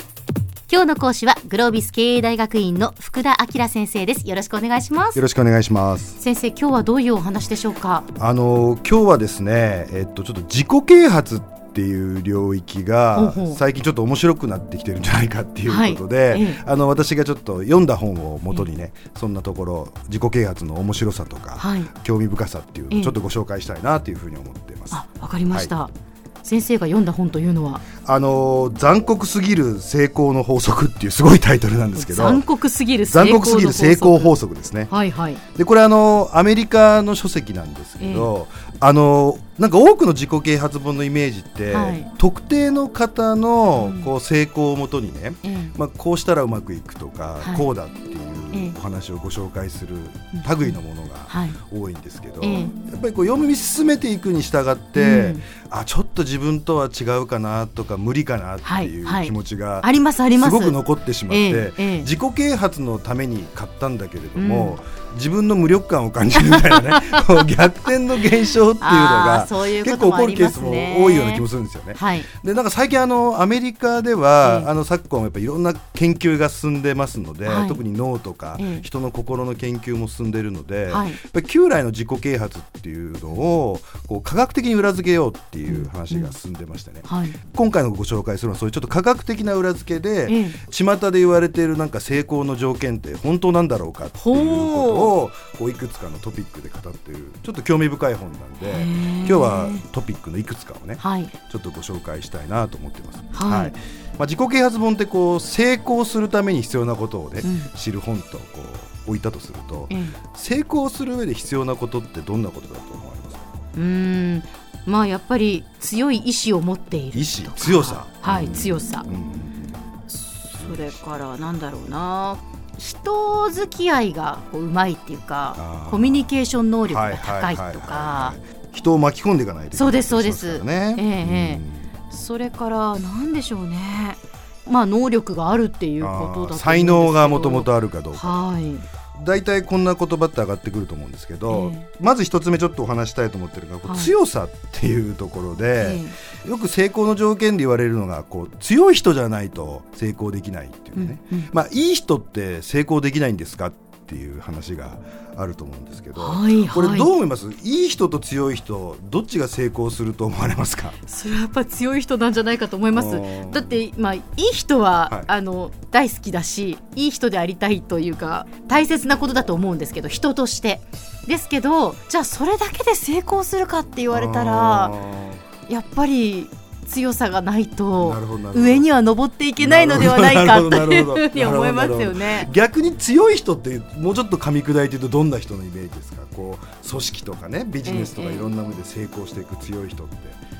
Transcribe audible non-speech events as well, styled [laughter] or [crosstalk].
今日の講師はグロービス経営大学院の福田明先生です。よろしくお願いします。よろしくお願いします。先生今日はどういうお話でしょうか？あの今日はですね、えっとちょっと自己啓発っていう領域が最近ちょっと面白くなってきてるんじゃないかっていうことで、はい。ええ。あの私がちょっと読んだ本を元にね、そんなところ自己啓発の面白さとか、はい。興味深さっていうのええをちょっとご紹介したいなというふうに思っています。あわかりました、先生が読んだ本というのは？あの残酷すぎる成功の法則っていうすごいタイトルなんですけど。残酷すぎる成残酷すぎる成功法則ですね。はいはい。でこれあのアメリカの書籍なんですけど、あのなんか多くの自己啓発本のイメージって、はい。特定の方のうん。こう成功をもとにね、ええ。まあ、こうしたらうまくいくとか、はい。こうだお話をご紹介するうん。類のものがはい。多いんですけど、ええ。やっぱりこう読み進めていくに従って、うん。あちょっと自分とは違うかなとか無理かなっていう気持ちがありますあります。すごく残ってしまって、自己啓発のために買ったんだけれども、自分の無力感を感じるみたいなね [laughs] 逆転の現象っていうのあが結構起こるケースも多いような気もするんですよね。はい。でなんか最近あのアメリカでは、ええ。あの昨今やっぱりいろんな研究が進んでますので、はい。特に脳とか、ええ。人の心の研究も進んでいるので、はい。やっぱり旧来の自己啓発っていうのをこう科学的に裏付けようっていう話が進んでましてね、はい。今回のご紹介するのはそういうちょっと科学的な裏付けで、ええ。巷で言われているなんか成功の条件って本当なんだろうかっていうことをこういくつかのトピックで語っているちょっと興味深い本なんで今日はトピックのいくつかをねはい。ちょっとご紹介したいなと思ってます。はい。まあ、自己啓発本ってこう成功するために必要なことをね、うん。知る本とこう置いたとすると、ええ。成功する上で必要なことってどんなことだと思われますか？うーん。まあやっぱり強い意志を持っている意志強さ。はい、うん。強さ。うん。それからなんだろうな人付き合いがこううまいっていうかコミュニケーション能力はいが高いとかはい。人を巻き込んでいかないといけないそうですそうです。ね。ええええ。それからなんでしょうね。まあ能力があるっていううんことだ才能がもともとあるかどうか。はい大体こんな言葉って上がってくると思うんですけど、えまず一つ目ちょっとお話したいと思ってるのが、こうはい。強さっていうところで、えよく成功の条件で言われるのがこう強い人じゃないと成功できないっていうね、うんうん。まあいい人って成功できないんですかっていう話があると思うんですけど、はいはい。これどう思います？いい人と強い人どっちが成功すると思われますか？それはやっぱ強い人なんじゃないかと思います。だってまあいい人は、はい。あの大好きだしいい人でありたいというか大切なことだと思うんですけど人として。ですけどじゃあそれだけで成功するかって言われたらあやっぱり強さがないと上には登っていけないのではないかというふうに思いますよね。逆に強い人ってもうちょっと噛み砕いて言うとどんな人のイメージですか？こう組織とかねビジネスとかええ。いろんなもので成功していく強い人って